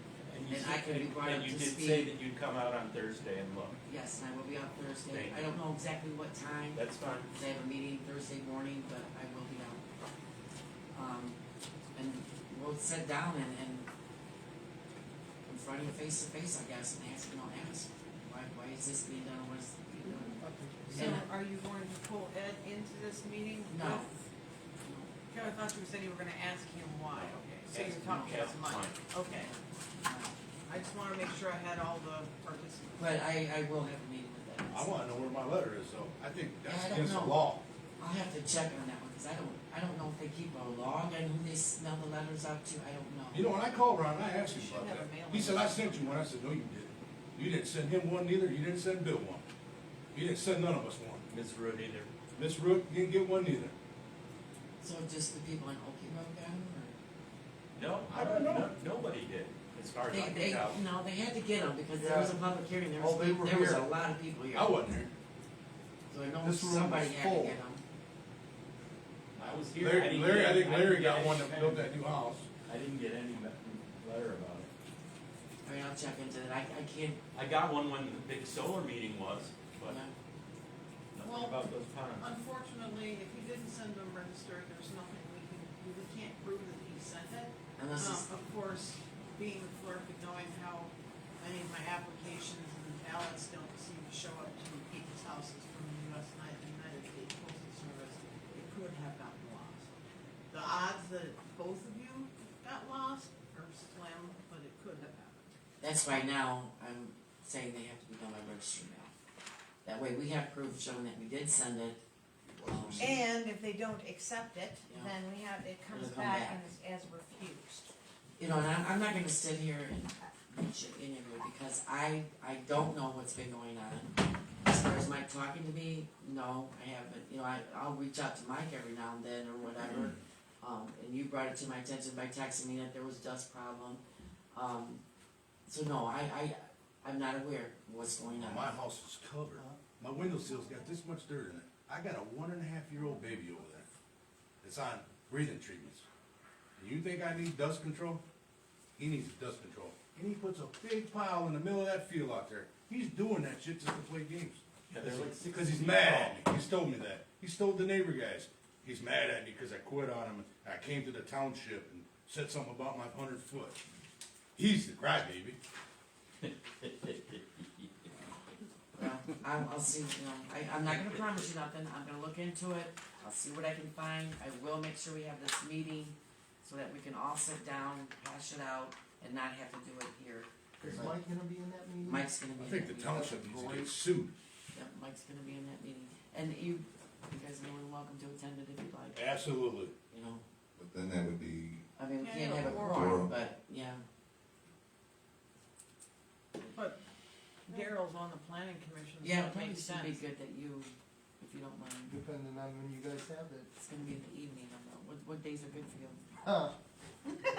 And you And said- I can be brought and up to you did say speed. that you'd come out on Thursday and look, Yes, and I will be out Thursday. Thank I don't know exactly what time, that's fine. because I have a meeting Thursday morning, but I will be out. Um, and we'll sit down and, and confront him face to face, I guess, and ask him, I'll ask, why, why is this being done, what is being done? So are you going to pull Ed into this meeting? No. Okay, I thought you said you were gonna ask him why, okay, so Ask you're talking him, to ask Mike, okay. I just wanna make sure I had all the participants. But I, I will have a meeting with that. I wanna know where my letter is though, I think Yeah, I that's don't against the know. law. I'll have to check on that one, cause I don't, I don't know if they keep a log on who they mail the letters out to, I don't know. You know, when I called Ron, I asked him You should about have that, a mailing. he said, I sent you one, I said, no, you didn't. You didn't send him one neither, you didn't send Bill one, you didn't send none of us one. Ms. Rude either. Miss Rook didn't get one neither. So just the people in Okie Road got 'em, or? No, I don't know. no- Nobody did, as far as I They, they, can tell. no, they had to get them, because there was a public hearing, there was, Oh, they were there was a here. lot of people here. I wasn't here. So I know This room was somebody had to full. get them. I was here, I Larry, didn't Larry, get- I think didn't Larry get got any one that kind built of- that new house. I didn't get any me- letter about it. I mean, I'll check into that, I, I can't, I got one when the big solar meeting was, you but know, nothing Well- about those ponds. Unfortunately, if you didn't send them registered, there's nothing we can, we can't prove that he sent it. unless it's, Um, of course, being the clerk and knowing how many of my applications and ballots don't seem to show up to people's houses from the US Ni- United States Postal Service, it could have gotten lost. The odds that both of you got lost are slim, but it could have happened. that's why now, I'm saying they have to be done by registry now. That way, we have proof showing that we did send it, um, And if they don't accept it, Yeah. then we have, it comes It'll come back back. and is as refused. you know, and I'm, I'm not gonna sit here and mention any of it, because I, I don't know what's been going on. As far as Mike talking to me, no, I haven't, you know, I, I'll reach out to Mike every now and then, or whatever. Um, and you brought it to my attention by texting me that there was dust problem, um, so no, I, I, I'm not aware of what's going Now, on. My house is covered. My window sill's got this much dirt in it. I got a one and a half year old baby over there. It's on breathing treatments. You think I need dust control? He needs dust control. And he puts a big pile in the middle of that field out there. He's doing that shit just to play games. Yeah, they're like six Cause he's feet mad at me. He's told me that. He told the neighbor guys. He's mad at me because I quit on him. and I came to the township and said something about my hundred foot. He's the crybaby. Well, I'll, I'll see, you know, I, I'm not gonna promise you nothing, I'm gonna look into it, I'll see what I can find, I will make sure we have this meeting so that we can all sit down, hash it out, and not have to do it here. Is Mike gonna be in that meeting? Mike's gonna I be in think the that meeting. township needs to Roy, get sued. yeah, Mike's gonna be in that meeting, and you, you guys are more than welcome to attend it if you'd like, Absolutely. you know, But then that would be, I mean, we Yeah, can't have a yeah, or- quorum, but, yeah, But Daryl's on the planning commission, so yeah, it it probably makes should be sense. good that you, if you don't mind, Depending on when you guys have it. it's gonna be in the evening, I don't know, what, what days are good for you? Huh,